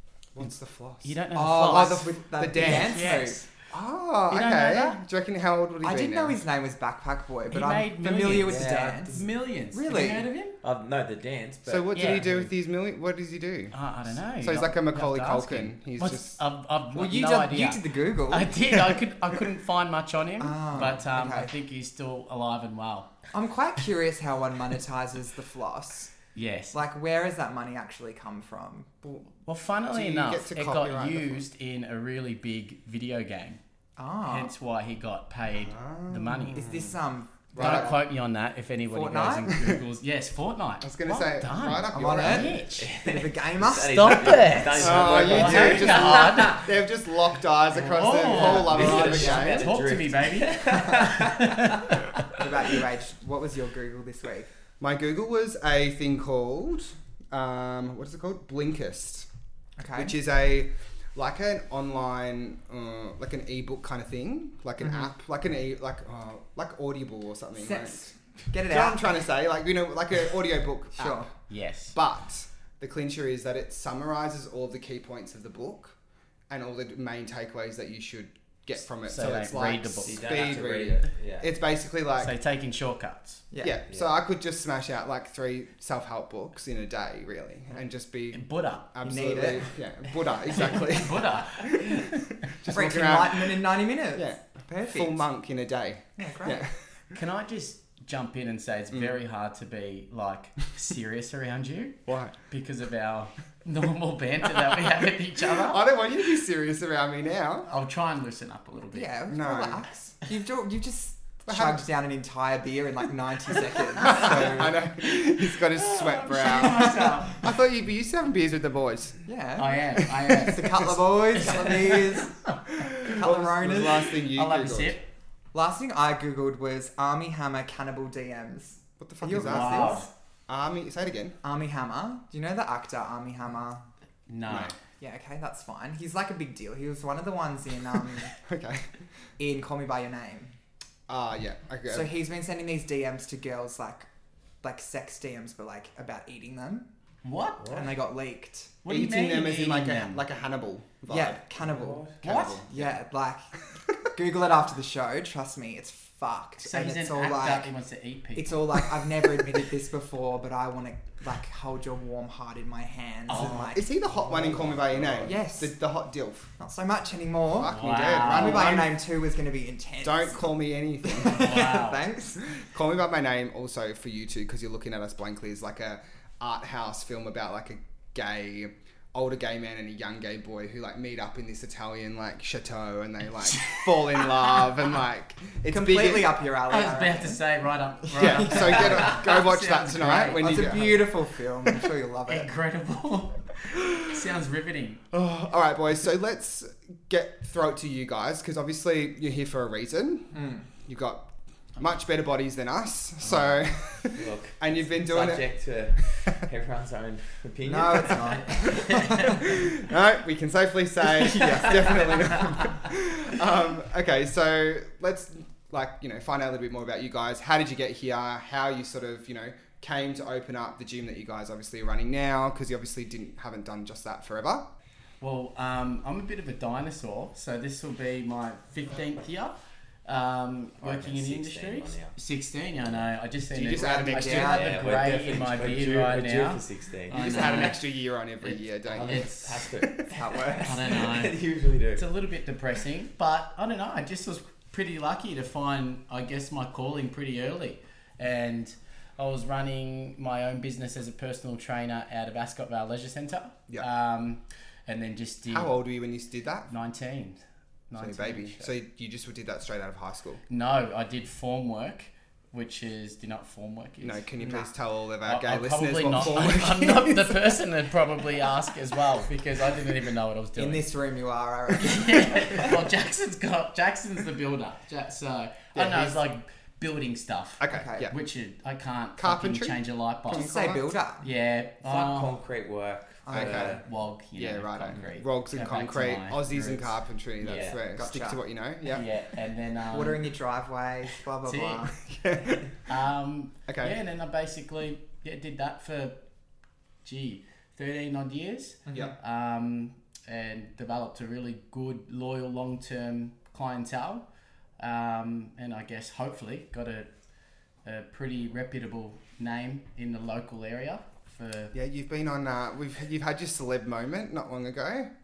What's the floss? You don't know Oh, the like floss? the, with the, The dance dance. move. Yes. Oh, You okay. don't know that? Do you reckon how old would he I be didn't now? know his name was Backpack Boy, but He I'm made familiar with the millions. Yeah. dance. Millions. Really? Have you heard of him? Uh, no, the dance. But So what did Yeah. he do with these million? What does he do? Oh, I don't know. So he's like a You'll have Macaulay to ask him. Culkin. He's What's- just- I've, I've Well, got you, no done, idea. you did the Google. I did. I could. I couldn't find much on him, Ah, but um, okay. I think he's still alive and well. I'm quite curious how one monetizes the floss. Yes. Like, where does that money actually come from? Well, Do funnily you enough, get to it copyright got the film? used in a really big video game. Ah, Hence hmm. why he got paid Ah. the money. is this um? Right. Don't quote me on that. If anybody Fortnite? goes and googles, yes, Fortnite. I was gonna Well say, done. right up I'm your on alley. it. Bitch. Bit of a gamer. That is- Stop that it. is Oh, homework you on two that. have just locked, they've just locked eyes across Oh. their whole love This is of a the shout game. out. Talk to me, baby. What about you, Rach? What was your Google this week? My Google was a thing called, um, what is it called? Blinkist, Okay. which is a like an online, uh, like an ebook kind of thing, like an app, like an e, like uh, like Audible or something. Like, Sense. Get Do you it know what I'm out. trying to say? Like you know, like an audiobook Sure. app. Yes. But the clincher is that it summarizes all the key points of the book and all the main takeaways that you should get from it. So, So, like, it's like read the book. You speed don't have to read reading. it. Yeah. It's basically like so taking shortcuts. yeah. Yeah. So Yeah. I could just smash out like three self help books in a day, really, and just be Buddha. absolutely it. yeah Buddha Ah, exactly. Buddha. just Reach walking around enlightenment in 90 minutes. yeah Perfect. full monk in a day. Yeah, great. Yeah. Can I just jump in and say Mm. it's very hard to be like serious around you Why? because of our normal banter that we have with each other? I don't want you to be serious around me now. I'll try and loosen up a little bit. Yeah, No. relax. You've, do, you've just But how- chugged down an entire beer in like 90 seconds. I So, know he's got his sweat brow. Oh, Myself. I thought you'd be used to having beers with the boys. yeah. I am. I am. It's a couple of boys, couple of beers, couple of What was the Ronas. last thing you I'll have a Googled? sip. Last thing I googled was Army Hammer Cannibal DMs. What the fuck You is that? laugh. Wow. Army. Say it again. Army Hammer. Do you know the actor Army Hammer? No. No. Yeah, okay, that's fine. He's like a big deal. He was one of the ones in um Okay. in Call Me by Your Name. Ah, yeah. Okay. So he's been sending these DMs to girls like like sex DMs but like about eating them What? and they got leaked. What eating do you mean them as in eating like them? a like a Hannibal vibe. Yeah, cannibal. Cannibal. Yeah, like Google it after the show, trust me, it's fucked. so and he's it's an all actor like who wants to eat people. it's all like I've never admitted this before, but I wanna like hold your warm heart in my hands and Oh. like Is he the hot one in Call Me by Your Name? Yes. The, the hot dilf. not so much anymore. Fuck me Wow. dead. Run Call Me by Your run. Name 2 is going to be intense. Don't call me anything. wow. Thanks. call me by my name. Also for you two, because you're looking at us blankly is like a art house film about like a gay older gay man and a young gay boy who like meet up in this Italian like chateau and they like fall in love and like it's big- completely up your alley. I was I about reckon. to say right up. Right Yeah, up. so get a, go watch that Sounds tonight great. when Oh, you it's get a beautiful film. I'm sure you'll love it. Incredible. Sounds riveting. Oh, all right, boys. So let's get throw it to you guys because obviously you're here for a reason. Hmm. You've got much better bodies than us, so Look, and you've been doing it. subject to everyone's own opinion. No, it's not. No, we can safely say yes, definitely. not. um, okay, so let's like you know find out a little bit more about you guys. How did you get here? How you sort of you know came to open up the gym that you guys obviously are running now because you obviously didn't haven't done just that forever. Well, um, I'm a bit of a dinosaur, so this will be my 15th year um, I reckon working in the 16 industry. by now. 16, I know. I just seen you it. just add them I in? still Yeah, have Yeah, the we're grey definitely- in my we're beard due- right we're due now. for 16. You I just add an know. extra year on every year, don't you? It's- Has to. That's how it works. I don't know. You usually do. It's a little bit depressing, but I don't know. I just was pretty lucky to find, I guess, my calling pretty early. And I was running my own business as a personal trainer out of Ascot Vale Leisure Centre. Yeah. Um, and then just did How old were you when you did that? 19. So 19 baby. actually. So you just did that straight out of high school. No, I did form work, which is do you know what form work is? You know, can you please tell all of I- our gay I'm listeners probably what not. form I'm, work I'm not the person that probably ask as well because I didn't even know what I was doing. In this room, you are. I reckon. well, Jackson's got Jackson's the builder, ja- so I know it's like building stuff, Okay, Okay. yeah. which is, I can't fucking Carpentry? change a light bulb. Just say builder. Yeah, Fuck oh, concrete work. Okay. wog, you Yeah, know, right. concrete. Rogs and Go back to concrete, my Aussies and roots. carpentry. That's Yeah. where stick Gotcha. to what you know. Yeah. Yeah, and then um, Watering your driveways, blah blah That's it. blah. Um, Okay. Yeah, and then I basically yeah, did that for, gee, 13 odd years Yeah. um, and developed a really good, loyal, long term clientele. Um, and I guess hopefully got a, a pretty reputable name in the local area for Yeah, you've been on. Uh, we've you've had your celeb moment not long ago.